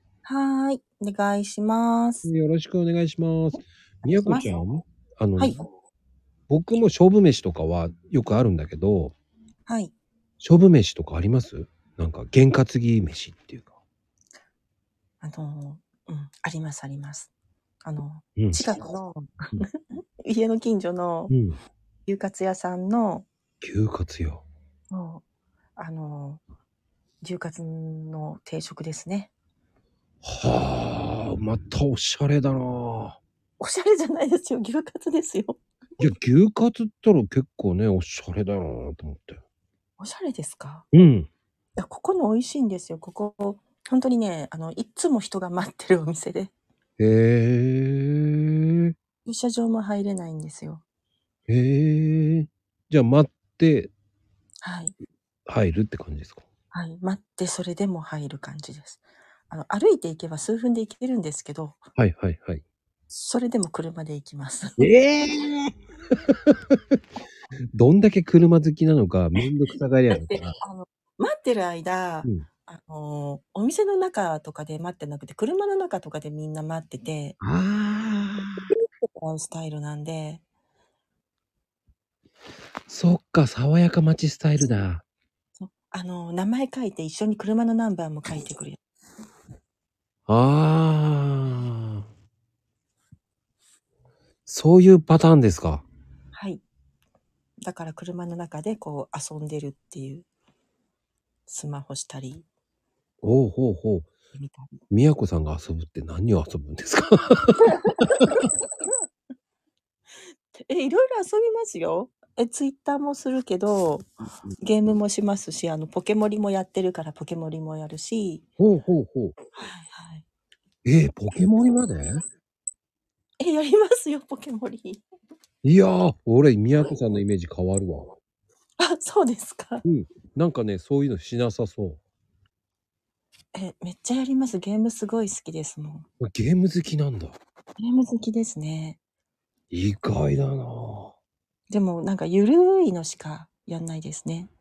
ーい。お願いします。よろしくお願いします。みやこちゃおん、あの、はい。僕も勝負飯とかはよくあるんだけど、はい。勝負飯とかありますなんか、験担ぎ飯っていうか。あのー、うん、ありますあります。あの、うん。近くの、 家の近所のうん。牛カツ屋さんの、牛カツよ。もうあのー、牛カツの定食ですね。はあ、またおしゃれだなおしゃれじゃないですよ。牛カツですよ。いや、牛カツったら結構ね、おしゃれだなと思って。おしゃれですかうん。いや、ここの美味しいんですよ。ここ、本当にね、あの、いっつも人が待ってるお店で、へえ。駐車場も入れないんですよ。へえ。じゃあ、待ってはい。入るって感じですかはい、待ってそれでも入る感じです。あの歩いて行けば数分で行けるんですけど、はいはいはい。それでも車で行きます。ええどんだけ車好きなの か、めんどくさがりだやっのてか。あの待ってる間、うんあのお店の中とかで待ってなくて車の中とかでみんな待っててあ会うスタイルなんであ、そっか、爽やか街スタイルだ。あの名前書いて一緒に車のナンバーも書いてくるやああ。そういうパターンですか。つはいだから車の中でこう遊んでるっていうスマホしたりおうほうほう。みたいなみやこさんが遊ぶって何を遊ぶんですかえいろいろ遊びますよえツイッターもするけどゲームもしますし、あの、ポケモリもやってるから、ポケモリもやるし。ほうほうほう。はいはい。えー、ポケモンまでえ、やりますよ、ポケモリ。 いやー、俺、みやこさんのイメージ変わるわ。あ、そうですか。なんかね、そういうのしなさそえ、めっちゃやります。ゲームすごい好きですもん。う。ゲーム好きなんだ。ゲーム好きですね。意外だなぁでも、なんか、ゆるいのしかやんないですね。